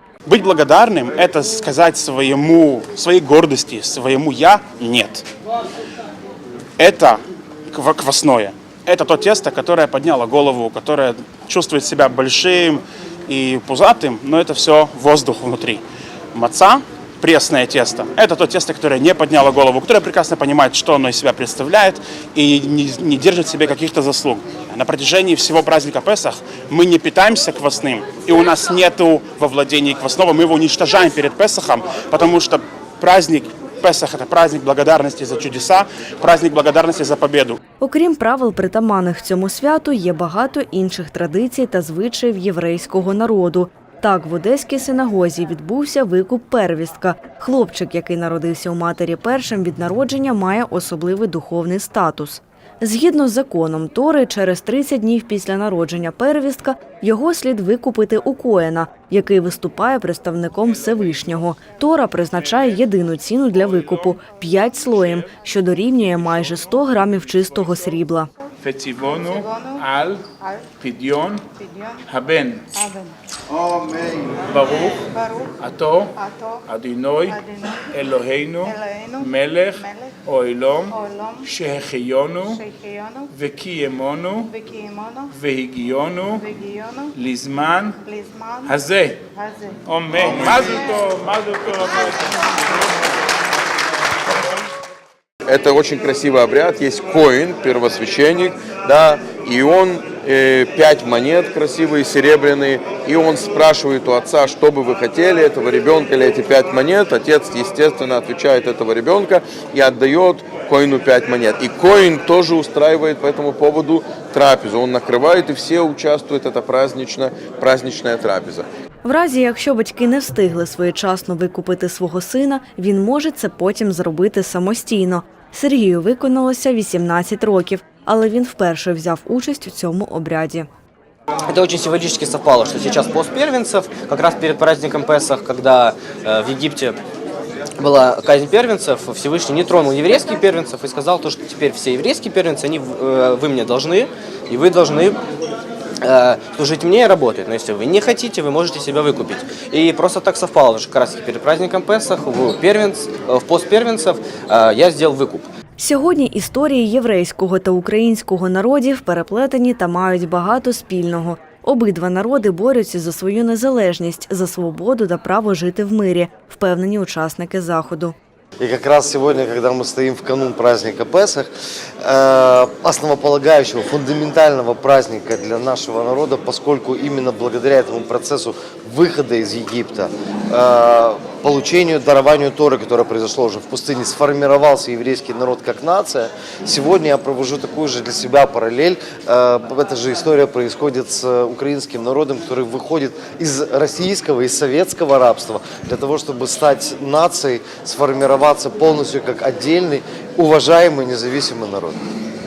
Быть благодарным – это сказать своему, своей гордости, своему «я» нет. Это ква- квасное. Это то тесто, которое подняло голову, которое чувствует себя большим и пузатым, но это все воздух внутри. Маца – пресное тесто. Это то тесто, которое не подняло голову, которое прекрасно понимает, что оно из себя представляет и не, не держит себе каких-то заслуг. На протяжении всего праздника Песах мы не питаемся квасным, и у нас нету во владении квасного, мы его уничтожаем перед Песахом, потому что праздник Песах – это праздник благодарності за чудеса, праздник благодарності за победу. Окрім правил, притаманих цьому святу є багато інших традицій та звичаїв єврейського народу. Так, в Одеській синагозі відбувся викуп первістка. Хлопчик, який народився у матері першим від народження, має особливий духовний статус. Згідно з законом Тори, через 30 днів після народження первістка його слід викупити у Коена, який виступає представником Всевишнього. Тора призначає єдину ціну для викупу – 5 слоєм, що дорівнює майже 100 грамів чистого срібла. וציוונו על פדיון הבן. ברוך אתה אדינוי אלוהינו מלך עולם שהחיונו וקיימנו והגיונו לזמן הזה. אמן. מזל טוב, מזל טוב. Это очень красивый обряд. Есть коин, первосвященник, да, и он э, пять монет красивые, серебряные, и он спрашивает у отца, что бы вы хотели, этого ребенка или эти пять монет. Отец, естественно, отвечает этого ребенка и отдает коину пять монет. И коин тоже устраивает по этому поводу трапезу. Он накрывает, и все участвуют, это празднично, праздничная трапеза. В разі, якщо батьки не встигли своєчасно викупити свого сина, він може це потім зробити самостійно. Сергію виконалося 18 років, але він вперше взяв участь у цьому обряді. Это очень символически совпало, что сейчас пост первенцев, как раз перед праздником Песах, когда э, в Египте была казнь первенцев, Всевышний не тронул еврейских первенцев и сказал, то, что теперь все еврейские первенцы, они, э, вы мне должны, и вы должны Э, служить мне и работает. Но если вы не хотите, вы можете себя выкупить. И просто так совпало, что как раз перед праздником Песах в, первенц, э, в пост первенцев э, я сделал выкуп. Сьогодні історії єврейського та українського народів переплетені та мають багато спільного. Обидва народи борються за свою незалежність, за свободу та право жити в мирі, впевнені учасники заходу. И как раз сегодня, когда мы стоим в канун праздника Песах, э, основополагающего, фундаментального праздника для нашего народа, поскольку именно благодаря этому процессу выхода из Египта, э, получению, дарованию Торы, которое произошло уже в пустыне, сформировался еврейский народ как нация. Сегодня я провожу такую же для себя параллель. Э, эта же история происходит с украинским народом, который выходит из российского, из советского рабства, для того, чтобы стать нацией, сформироваться полностью как отдельный, уважаемый, независимый народ.